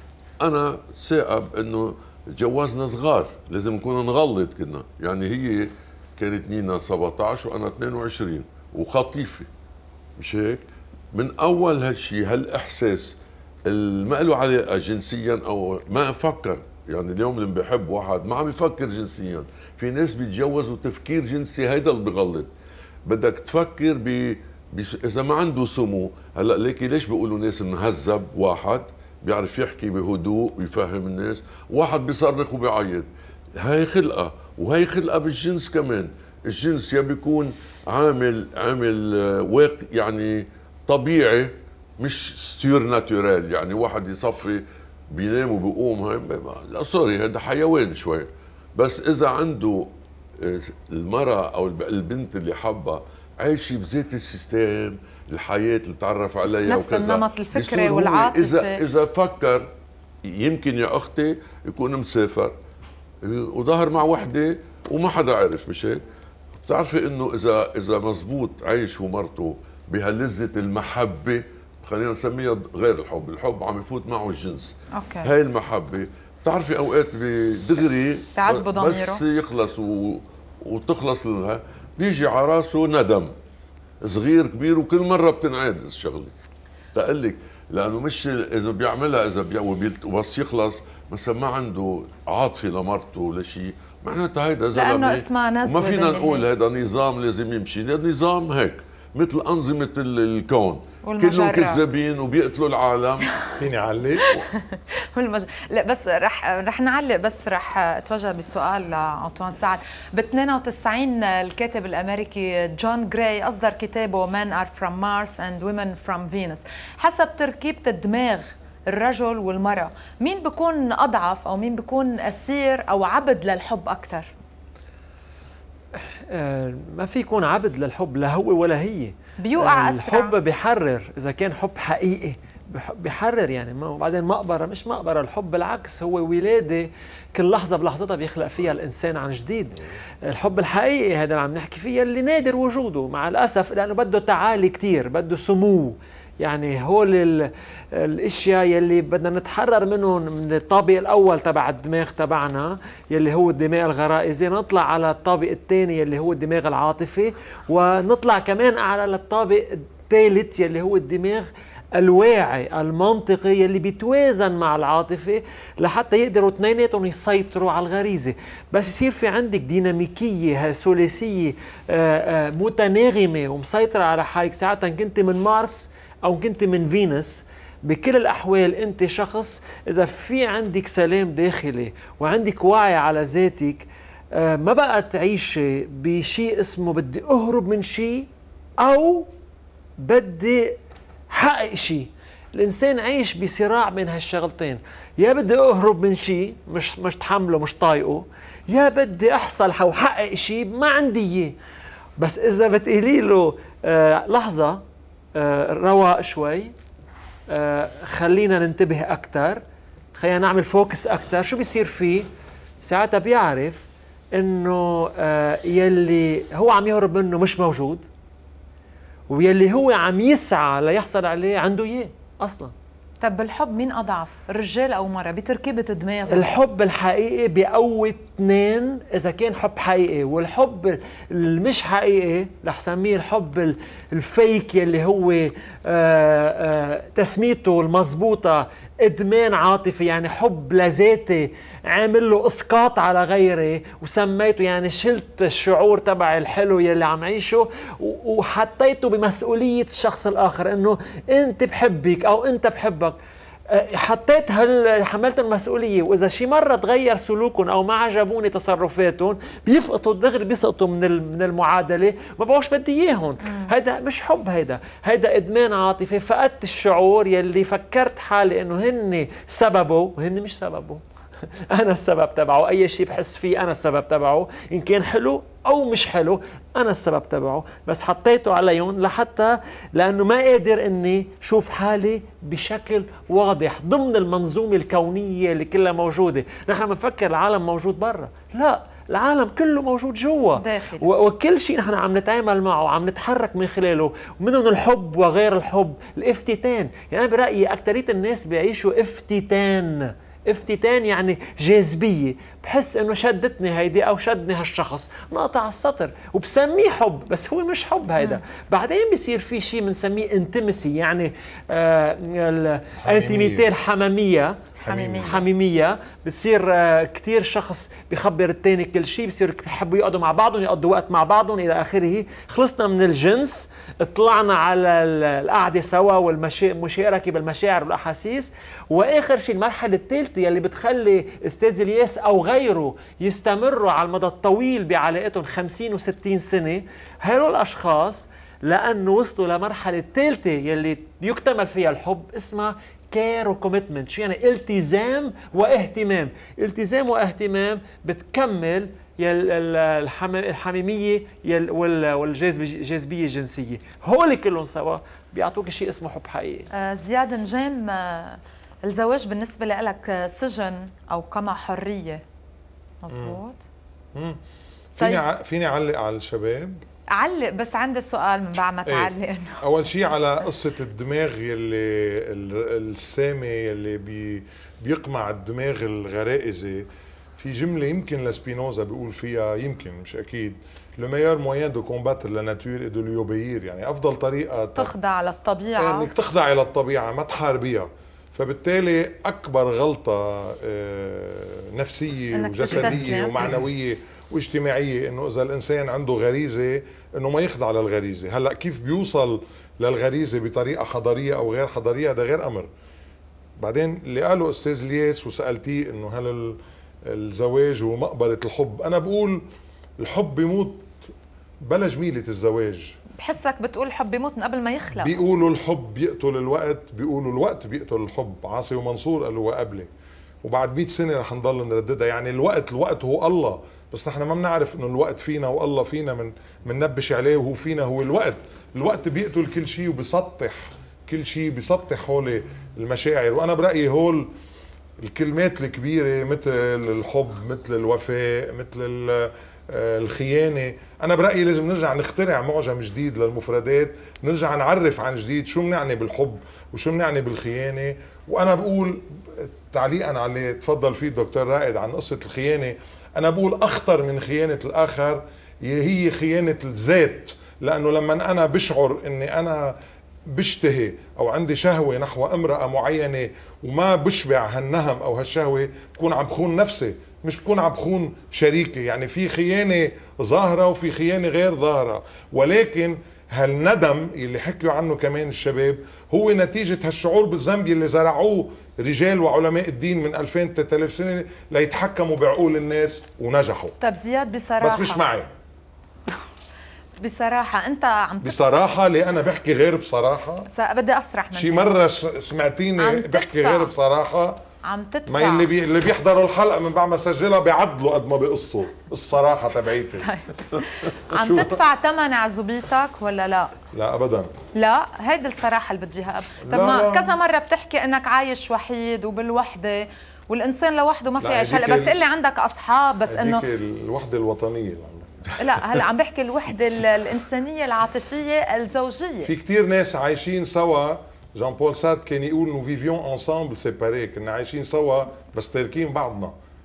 أنا ثاقب إنه جوازنا صغار لازم نكون نغلط كنا. يعني هي كانت نينا 17 وأنا 22 وخطيفة. مش هيك؟ من أول هالشيء هالإحساس اللي ما له علاقه جنسيا أو ما فكر. يعني اليوم اللي بحب واحد ما عم يفكر جنسيا. في ناس بيتجوزوا تفكير جنسي هيدا اللي بغلط. بدك تفكر ب إذا ما عنده سمو. هلأ ليكي ليش بيقولوا ناس مهذب؟ واحد بيعرف يحكي بهدوء بيفهم الناس. واحد بيصرخ وبيعيط. هاي خلقة. وهي خلقة بالجنس كمان. الجنس يا بيكون عامل عامل آه، واقع يعني طبيعي مش ستير ناتورال يعني واحد يصفي بينام وبيقوم هاي لا سوري هذا حيوان شوي بس إذا عنده آه، المرأة أو الب- البنت اللي حبها عايشة بذات السيستم الحياة اللي تعرف عليها نفس وكذا النمط الفكري والعاطفة. إذا إذا فكر يمكن يا أختي يكون مسافر وظهر مع وحدة وما حدا عرف مش هيك؟ بتعرفي إنه إذا إذا مزبوط عايش ومرته بهاللذة المحبة خلينا نسميها غير الحب، الحب عم يفوت معه الجنس. أوكي. هاي المحبة بتعرفي أوقات بدغري تعذبه بس ضميره. يخلص و... وتخلص لها بيجي على راسه ندم. صغير كبير وكل مرة بتنعاد الشغلة. تقول لك لأنه مش إذا بيعملها إذا بي... وبس يخلص مثلا ما عنده عاطفة لمرته ولا شيء معناتها هيدا زلمة لأنه اسمها نزوة وما فينا. نقول هذا نظام لازم يمشي هذا نظام هيك مثل أنظمة ال- الكون. كلهم كذابين وبيقتلوا العالم. فيني أعلق؟ والمج... لا بس رح رح نعلق بس رح أتوجه بالسؤال لأنطوان سعد. ب 92 الكاتب الأمريكي جون جراي أصدر كتابه Men are from Mars and Women from Venus حسب تركيبه الدماغ الرجل والمرأة. مين بيكون أضعف أو مين بيكون أسير أو عبد للحب أكثر آه، ما في يكون عبد للحب لا هو ولا هي. بيوقع آه، أسرع. الحب بيحرر. إذا كان حب حقيقي بح- بيحرر يعني. ما وبعدين مقبرة مش مقبرة. الحب بالعكس هو ولادة كل لحظة بلحظتها بيخلق فيها الإنسان عن جديد. الحب الحقيقي هذا اللي عم نحكي فيه اللي نادر وجوده. مع الأسف لأنه بده تعالي كتير بده سمو. يعني هول ال- الأشياء يلي بدنا نتحرر منهم من الطابق الأول تبع الدماغ تبعنا يلي هو الدماغ الغرائزي. نطلع على الطابق الثاني يلي هو الدماغ العاطفي ونطلع كمان على الطابق الثالث يلي هو الدماغ الواعي المنطقي يلي بيتوازن مع العاطفة لحتى يقدروا اثنيناتهم يسيطروا على الغريزة. بس يصير في عندك ديناميكية ثلاثية آه، آه، متناغمة ومسيطرة على حالك ساعتها كنت من مارس أو كنت من فينوس بكل الأحوال أنت شخص إذا في عندك سلام داخلي وعندك وعي على ذاتك آه، ما بقى تعيشي بشيء اسمه بدي أهرب من شيء أو بدي حقق شيء. الإنسان عايش بصراع بين هالشغلتين. يا بدي أهرب من شيء مش مش تحمله مش طايقه يا بدي أحصل أو حقق شيء ما عندي إياه. بس إذا بتقولي له آه لحظة رواق شوي. آه خلينا ننتبه أكثر خلينا نعمل فوكس أكثر شو بيصير فيه؟ ساعتها بيعرف إنه آه يلي هو عم يهرب منه مش موجود ويلي هو عم يسعى ليحصل عليه عنده إياه أصلا. طب بالحب مين أضعف؟ الرجال أو مرة بتركيبة الدماغ. الحب الحقيقي بيقوي اثنين إذا كان حب حقيقي والحب المش حقيقي رح سميه الحب ال- الفيك يلي هو آه، آه، تسميته المضبوطة إدمان عاطفي يعني حب لذاتي. عامل له إسقاط على غيري وسميته يعني شلت الشعور تبع الحلو يلي عم عيشه وحطيته بمسؤولية الشخص الآخر إنه أنت بحبك أو أنت بحبك. حطيت هال حملت المسؤولية وإذا شي مرة تغير سلوكهم أو ما عجبوني تصرفاتهم بيفقطوا دغري بيسقطوا من من المعادلة ما بقوش بدي إياهم. هيدا مش حب هيدا. هيدا إدمان عاطفي. فقدت الشعور يلي فكرت حالي إنه هن سببه وهن مش سببه. أنا السبب تبعه. أي شيء بحس فيه أنا السبب تبعه. إن كان حلو أو مش حلو أنا السبب تبعه. بس حطيته عليهم لحتى لأنه ما قادر إني شوف حالي بشكل واضح ضمن المنظومة الكونية اللي كلها موجودة. نحن بنفكر العالم موجود برا. لا العالم كله موجود جوا. داخل. وكل شيء نحن عم نتعامل معه وعم نتحرك من خلاله منهم الحب وغير الحب. الإفتتان. يعني أنا برأيي اكثريه الناس بيعيشوا إفتتان. افتتان يعني جاذبية. بحس إنه شدتني هيدي أو شدني هالشخص. نقطع السطر وبسميه حب بس هو مش حب هيدا. بعدين بصير في شيء بنسميه انتمسي يعني آه الانتيميتي الحماميه حميمية. حميمية. بصير آه كثير شخص بخبر الثاني كل شيء بصير يحبوا يقعدوا مع بعضهم يقضوا وقت مع بعضهم إلى آخره. خلصنا من الجنس طلعنا على ال- القعدة سوا والمشاركه بالمشاعر والأحاسيس. وآخر شيء المرحلة الثالثه يلي بتخلي أستاذ الياس أو غيره يستمروا على المدى الطويل بعلاقتهم 50 و60 سنة هدول الاشخاص لأنه وصلوا لمرحلة ثالثه يلي يكتمل فيها الحب اسمها كير وكوميتمنت شو يعني؟ التزام واهتمام التزام واهتمام بتكمل الحميمية والجاذبيه الجنسية. هول كلهم سوا بيعطوك شيء اسمه حب حقيقي. آه، زياد نجام آه، الزواج بالنسبة لك سجن حرية. مزبوط مم. فيني طيب. ع... فيني أعلق على الشباب؟ علق بس عندي سؤال من بعد ما. تعلق إنه أول شيء على قصة الدماغ يلي ال- السامي يلي بي بيقمع الدماغ الغرائزي في جملة يمكن لسبينوزا بيقول فيها يمكن مش أكيد لو moyen de combattre la nature et de lui obéir. يعني أفضل طريقة تخضع للطبيعة. انك تخضعي للطبيعه ما تحاربيها فبالتالي أكبر غلطة آه، نفسية وجسدية. ومعنوية واجتماعية إنه إذا الإنسان عنده غريزة إنه ما يخضع للغريزة. هلأ كيف بيوصل للغريزة بطريقة حضارية أو غير حضارية؟ هذا غير أمر. بعدين اللي قاله أستاذ الياس وسألتيه إنه هل ال- الزواج هو مقبرة الحب؟ أنا بقول الحب بيموت بلا جميله الزواج. بحسك بتقول الحب بيموت من قبل ما يخلق. بيقولوا الحب بيقتل الوقت بيقولوا الوقت بيقتل الحب. عاصي ومنصور قالوا وقبلي وبعد 100 سنة رح نضل نرددها. يعني الوقت الوقت هو الله. بس نحن ما بنعرف إنه الوقت فينا والله فينا من مننبش عليه وهو فينا. هو الوقت الوقت بيقتل كل شيء وبيسطح كل شيء بيسطح هول المشاعر. وأنا برأيي هول الكلمات الكبيرة مثل الحب مثل الوفاء مثل آه، الخيانة. أنا برأيي لازم نرجع نخترع معجم جديد للمفردات. نرجع نعرف عن جديد شو بنعني بالحب وشو بنعني بالخيانة. وأنا بقول تعليقا على اللي تفضل فيه الدكتور رائد عن قصة الخيانة. أنا بقول أخطر من خيانة الآخر هي خيانة الذات. لأنه لما أنا بشعر أني أنا بشتهي أو عندي شهوة نحو امرأة معينة وما بشبع هالنهم أو هالشهوة بكون عم بخون نفسي مش بكون عم بخون شريكي. يعني في خيانة ظاهرة وفي خيانة غير ظاهرة. ولكن هالندم اللي حكيوا عنه كمان الشباب؟ هو نتيجة هالشعور بالذنب اللي زرعوه رجال وعلماء الدين من 2000 3000 سنة ليتحكموا بعقول الناس ونجحوا. طب زياد بصراحة. بس مش معي. بصراحة أنت عم بصراحة ليه أنا بحكي غير بصراحة؟ بدي أسرح من شي. مرة سمعتيني بحكي. غير بصراحة. عم تدفع. ما اللي بي... اللي بيحضروا الحلقة من بعد ما سجلها بيعدلوا قد ما بيقصوا الصراحة تبعيتي. عم شو؟ تدفع ثمن عزوبيتك ولا لا؟ لا أبدا. لا؟ هيدي الصراحة اللي بدي اياها طب ما. كذا مرة بتحكي إنك عايش وحيد وبالوحدة والإنسان لوحده ما في لا، يعيش هلا هديك ال- بتقول لي عندك أصحاب بس انه اللي عم لا هلا عم بحكي الوحدة ال- الإنسانية العاطفية الزوجية. في كتير ناس عايشين سوا جان بول سارت كان يقول نو فيفيون انسامبل سيباري كنا عايشين سوا بس تاركين بعضنا